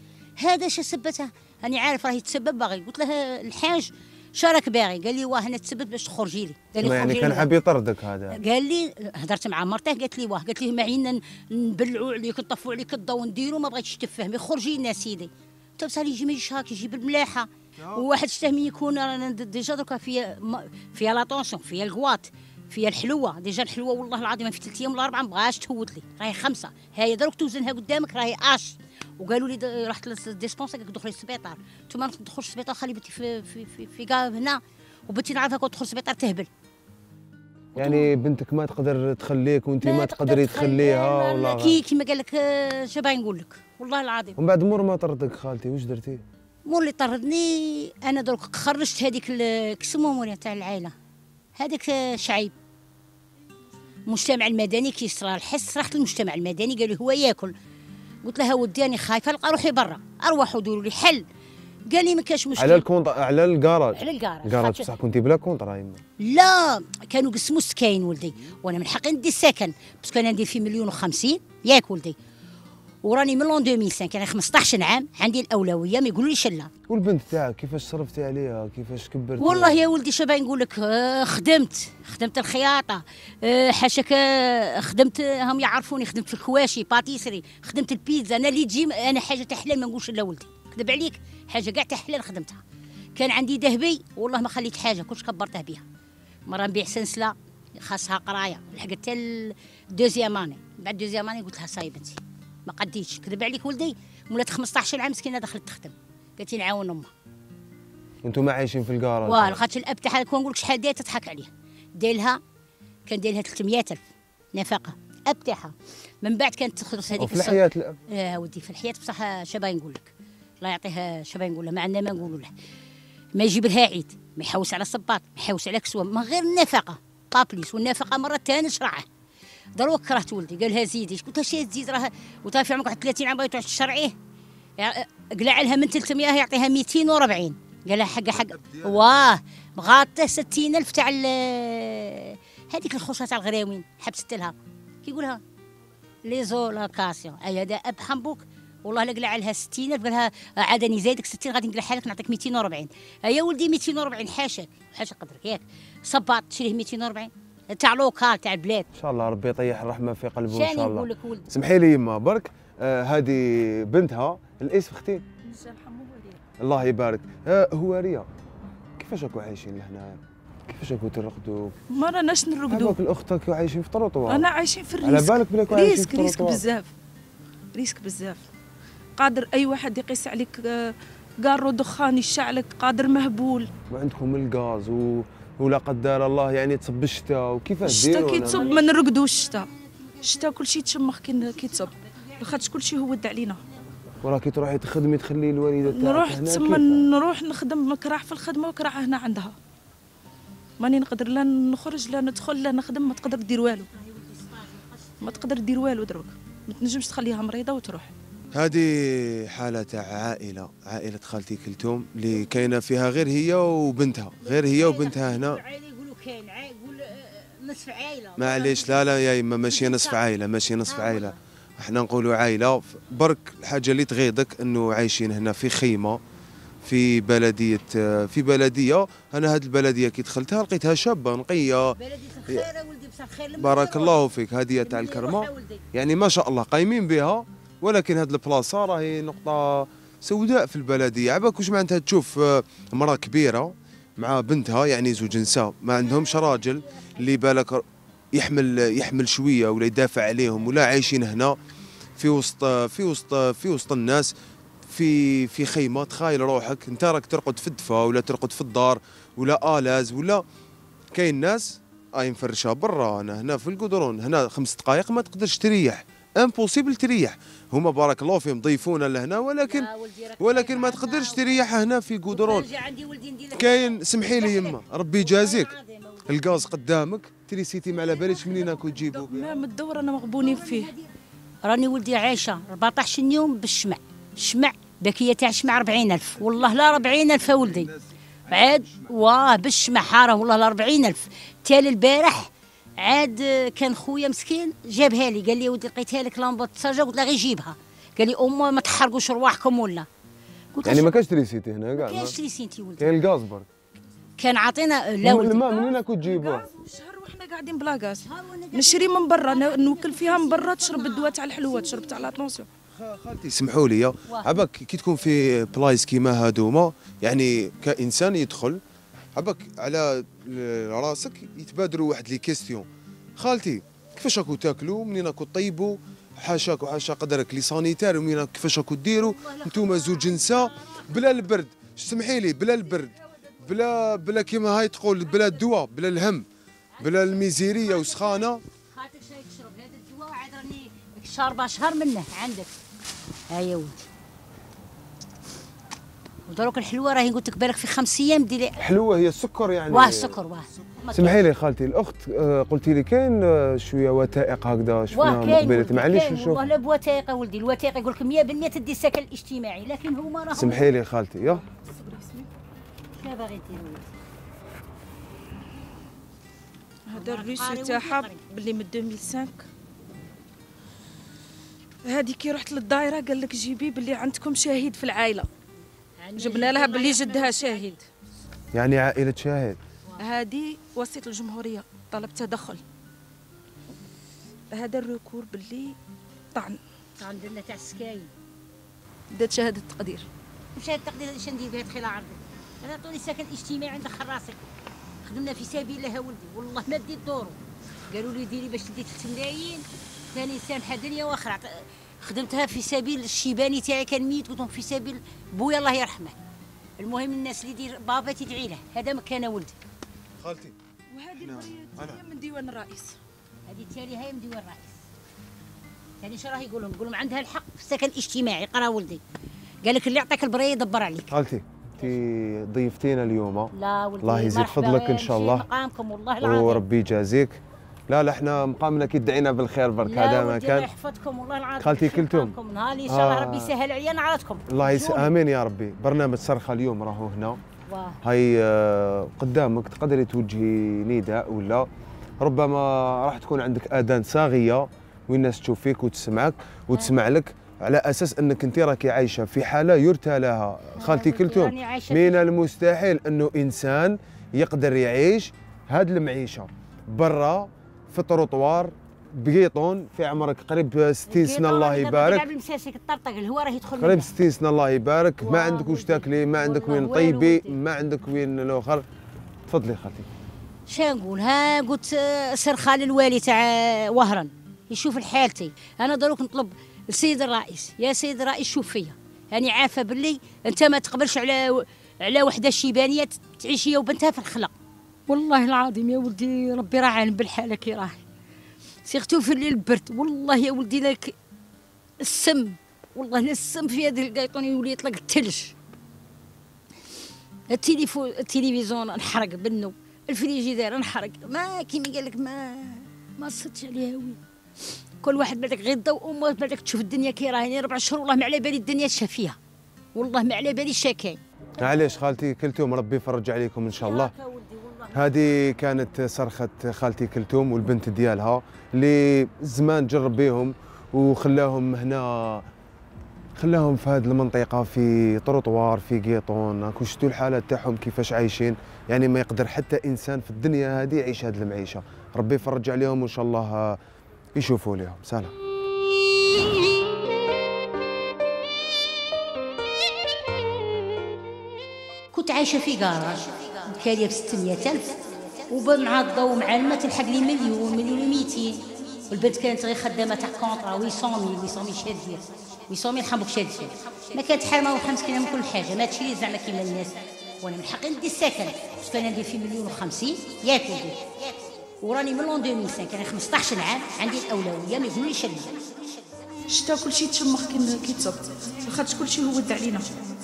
هذا شا سبته؟ راني عارف راه يتسبب باغي. قلت له الحاج شارك باغي. قال لي واه أنا تسبب باش تخرجي لي. قال لي يعني كان. حاب يطردك هذا. قال لي هضرت مع مرته قالت لي واه قالت لي ما عينا نبلعوا عليك نطفوا عليك الضوء ونديروا ما بغيتش تفهمي خرجي لنا سيدي. قلت له بصح يجي ما يجيش هاك يجيب الملاحه وواحد شتهمي يكون رانا ديجا دركا فيها فيها لاتونسيون فيها الكواط فيها الحلوة. ديجا الحلوة والله العظيم في ثلاث أيام ولا أربعة ما بغاش تهوت لي. راهي خمسة. هاي دروك توزنها قدامك راهي آش. وقالوا لي رحت للديسبونسر قالك دخلي للسبيطار ثم ما تدخلش السبيطار خلي بنتي في في في, في هنا وبنتي نعرفها كون تدخل السبيطار تهبل. يعني بنتك ما تقدر تخليك وانت ما تقدر تقدري تخليها، تخليها لا، ولا لا، كي كيما قال لك آه، شو باغي نقول لك. والله العظيم. ومن بعد مور ما طردك خالتي واش درتي؟ مور اللي طردني أنا درك خرجت هذيك موري تاع العائلة. هذاك آه، شعيب. المجتمع المدني كي صرا الحس رحت للمجتمع المدني قال لي هو ياكل. قلت لها ودي راني خايفة نلقى روحي برا. اروحوا ديروا لي حل. قال لي ما كاش مشكل. على الكونط على الكراج على الكراج. بصح كنتي بلا كونطرا يما لا كانوا قسموا السكاين ولدي. وأنا من حقي ندي السكن بس كان ندير في مليون وخمسين. ياك ولدي. وراني من لون 2005 كان 15 عام عندي الأولوية ما يقولوا لي لا. والبنت تاعك كيفاش صرفتي عليها؟ كيفاش كبرتي؟ والله يا ولدي شباب نقول لك؟ آه، خدمت. خدمت الخياطة آه، حاشاك آه، خدمت آه، هم يعرفوني خدمت في الكواشي باتيسري خدمت البيتزا. أنا اللي تجي أنا حاجة تاع حلال ما نقولش لا ولدي. كذب عليك حاجة كاع تاع حلال خدمتها كان عندي ذهبي والله ما خليت حاجة كلش كبرته بها مرة نبيع سنسله خاصها قراية لحقت حتى الدوزيام اني بعد دوزيام اني قلت لها صاي بنتي ما قديتش. كذب عليك ولدي ولات 15 عام مسكينه دخلت تخدم. قالت لي نعاون أمها. وأنتم عايشين في الكراج واه خاطر الأب تاعها كون نقول لك شحال داير تضحك عليه. دايرها كان دايرها 300000 نفقة الاب تاعها من بعد كانت تخلص هذيك الص- الحياة الاب آه ودي في الحياة بصح شباب نقول لك الله يعطيها شباب نقول له ما عندنا ما نقولوا له. ما يجيب لها عيد ما يحوس على صباط ما يحوس على كسوة من غير النفقه بابليس والنفقة مرة ثانية شرعه دروك كرهت ولدي قال لها زيدي قلت لها شي تزيد راه لها في عمرك واحد 30 عام بغيت تشرعيه قلع لها من 300 يعطيها 240 قال لها حق حق واه مغاطة 60000 تاع هذيك الخصوصات تاع الغراوين حبست لها. كي يقولها لي زولوكاسيون اي هذا أب حنبوك. والله لا قلع لها 60000 قال لها عاد اني زايدك 60 غادي نقلعها لك نعطيك 240 يا ولدي 240 حاشاك. حاشا قدرك ياك. صباط تشريه 240 تاع لوكال تاع البلاد. إن شاء الله ربي يطيح الرحمة في قلبه إن شاني شاء نقول الله لك ولدي. سمحي لي يما برك. آه هذه بنتها الاسم أختي الله يبارك. آه هواريه كيفاش راكو عايشين لهنا؟ كيفاش راكو ترقدوا ما راناش نرقدوا هذوك الأختك عايشين في طروطوار أنا عايشين في على الريسك. بالك بلاك عايشين ريسك في ريسك. بزاف. ريسك بزاف. قادر أي واحد يقيس عليك آه، قارو دخان يشعلك قادر مهبول. وعندكم الغاز و... ولا قدر الله يعني تصب الشتاء وكيفاش ديروا كي أنا تصب ما نرقدوش الشتا. الشتا كلشي تشمخ كي كي تصب لاخاطش كلشي هود علينا. وراكي تروحي تخدمي تخلي الوالدة تاعك نروح تسمى؟ نروح نخدم كراح في الخدمة وكراح هنا عندها. ماني نقدر لا نخرج لا ندخل لا نخدم ما تقدر دير والو. ما تقدر دير والو دروك. ما تنجمش تخليها مريضة وتروح. هذه حالة تاع عائلة عائلة خالتي كلثوم اللي كاينة فيها غير هي وبنتها. غير هي وبنتها هنا. يقولوا كاين عائله يقول نصف عائلة. معليش لا لا يا يما ماشي نصف عائلة ماشي نصف عائلة. إحنا نقولوا عائلة. برك الحاجة اللي تغيظك انه عايشين هنا في خيمة في بلدية في بلدية. أنا هذه البلدية كي دخلتها لقيتها شابة نقية. بلدية الخير يا ولدي بصح لما بارك. الله فيك. هذه تاع الكرمة. يعني ما شاء الله قايمين بها ولكن هذه البلاصة راهي نقطة سوداء في البلدية. عباك واش معناتها تشوف آه، امراه كبيرة مع بنتها يعني زوج نساء ما عندهمش راجل اللي بالك يحمل يحمل شوية ولا يدافع عليهم ولا عايشين هنا في وسط في وسط في وسط الناس في في خيمه تخيل روحك. انت راك ترقد في الدفا ولا ترقد في الدار ولا آلاز ولا كاين ناس اي مفرشها برا. أنا هنا في القدرون. هنا خمس دقائق ما تقدرش تريح. امبوسيبل تريح. هما بارك الله فيهم ضيفونا لهنا ولكن ولكن ما تقدرش. تريح هنا في قدرون. كاين سمحي لي يما. ربي يجازيك. الغاز قدامك. تريسيتي ما على باليش منين راكو تجيبوا ما من الدور أنا مغبونين فيه. راني ولدي عايشه 14 يوم بالشمع. الشمع باكية تاع الشمع 40000 والله لا 40000 يا ولدي. عاد واه بالشمع حارة والله لا 40000 تالي البارح عاد كان خويا مسكين جابها لي. قال لي ولدي لقيتها لك لامبه الثلجه قلت له غير جيبها. قال لي أمه ما تحرقوش رواحكم ولا. قلت يعني ما كاش تريسيتي هنا كاع ما- كاينش لي سينتي ولدي. كاين الغاز برك كان عاطينا لا ولدي. الماء منين راكو تجيبوه؟ وإحنا قاعدين بلا غاز نشري من برا نوكل فيها من برا تشرب الدواء تاع الحلوة تشرب تاع لاتونسيون خالتي سمحوا لي. عباك كي تكون في بلايص كيما هادوما يعني كإنسان يدخل عباك على راسك يتبادروا واحد لي كيستيون. خالتي كيفاش راكو تاكلوا منين راكو طيبوا حاشاك وحاشا قدرك لي سانيتير ومنين كيفاش راكو ديروا نتوما زوج نساء بلا البرد. سمحي لي بلا البرد. بلا بلا كيما هاي تقول بلا الدواء بلا الهم. بلا الميزيرية وسخانة. خاطر شاي تشرب هذا الدواء عاد راني شاربه شهر منه عندك. ها يا ولدي. ودروك الحلوة راهي قلت لك بالك في خمس أيام ديري حلوة هي السكر يعني. واه السكر واه. سمحي لي خالتي الأخت آه، قلتي لي كاين آه، شوية وثائق هكذا مقبلة. ولدي، معليش نشوف والله لا بوثائق ولدي. الوثائق يقول لك 100% تدي السكن الاجتماعي لكن هما راهم سمحي لي خالتي يا شنو باغي دير ولدي؟ هذا الريسو قاري تاعها باللي من 2005 هذه كي رحت للدائره قال لك جيبي باللي عندكم شهيد في العائلة. عندنا جبنا لها الله جدها. شاهد. يعني عائلة شاهد. هذه وسيط الجمهورية طلب تدخل. هذا الركور باللي طعن. عندنا تاع السكاين دات شهاده تقدير مش هاد التقدير اش ندير بها دخيله عرضي أنا عطوني سكن اجتماعي ندخل راسك خدمنا في سبيل الله يا ولدي. والله ما ديت دورو. قالوا لي ديري باش تدي 3 ملايين. ثاني سامحه دنيا وأخرى عط- خدمتها في سبيل الشيباني تاعي كان ميت. قلت لهم في سبيل بويا الله يرحمه. المهم الناس اللي يدير بابا تدعي له. هذا ما كان ولدي. خالتي. وهذه الثانية من ديوان الرئيس. هذه التالي هاي مدير الرئيس. ثاني شو راه يقول لهم يقول لهم عندها الحق في السكن الاجتماعي. قرا ولدي. قال لك اللي يعطيك البرية يدبر عليك. خالتي. انت ضيفتينا اليوم. لا الله يزيد فضلك إن شاء الله. مقامكم والله العظيم. وربي يجازيك. لا لا إحنا مقامنا كي دعينا بالخير برك هذا ما كان يحفظكم والله العظيم. خالتي كلتم؟ نهار إن شاء الله آه. ربي يسهل عليا نعرضكم الله يس... آمين يا ربي. برنامج صرخة اليوم راهو هنا. واه. هاي آه، قدامك تقدري توجهي نداء ولا ربما راح تكون عندك آذان صاغية والناس تشوف فيك وتسمعك وتسمع لك. على أساس أنك أنت راكي عايشة في حالة يرثى لها. خالتي ولدي كلثوم من المستحيل أنه إنسان يقدر يعيش هذه المعيشة. برا في طروطوار بقيطون في عمرك قريب 60 سنة الله يبارك. الطرطق الهواء راه يدخل قريب منه. 60 سنة الله يبارك. ما عندك وش ولدي. تاكلي ما عندك وين طيبي. ما عندك وين الآخر. تفضلي خالتي. شا نقول ها قلت آه، سر خال الوالي تاع آه، وهران. يشوف حالتي أنا دروك نطلب السيد الرئيس. يا سيد الرئيس شوف فيا. يعني عارفه باللي انت ما تقبلش على على وحدة شيبانية تعيش هي وبنتها في الخلا. والله العظيم يا ولدي ربي راه عالم بالحاله كي راهي سيرتو في الليل برد والله يا ولدي لك السم. والله لا السم في هذا القيطون يولي يطلق الثلج التليفون التلفزيون انحرق بنو الفريجيدير انحرق. ما كيما قال لك ما ما صدتش عليها وي. كل واحد بالك غير ضوء امه بالك تشوف الدنيا كي راهي ربع شهور والله ما على بالي الدنيا تشا فيها. والله ما على بالي شاكاين معليش خالتي كلثوم ربي يفرج عليكم إن شاء الله. هذه كانت صرخة خالتي كلثوم والبنت ديالها اللي زمان جرب بيهم وخلاهم هنا خلاهم في هذه المنطقة في طروطوار في قيطون شفتوا الحالة تاعهم كيفاش عايشين؟ يعني ما يقدر حتى إنسان في الدنيا هذه يعيش هذه المعيشة. ربي يفرج عليهم وإن شاء الله يشوفوا لهم سلام. كنت عايشة في كراج كاريه ب 600000 ومع الضوء مع الماء تلحق لي مليون مليون و200 والبنت كانت غير خدامة تاع كونطرا 800 800 شادية. 800 حمبك شادية. ما كانت حرمة وحنا مسكينه من كل حاجة. ما تشري زعما كيما الناس. وأنا من حقي ندي السكن. باش كان ندير في مليون و50 ياك وراني من لون 2005 كان 15 عام عندي الأولوية ما شري الشتا كلشي تشمخ كي كي تصب لاخاطش كلشي هود علينا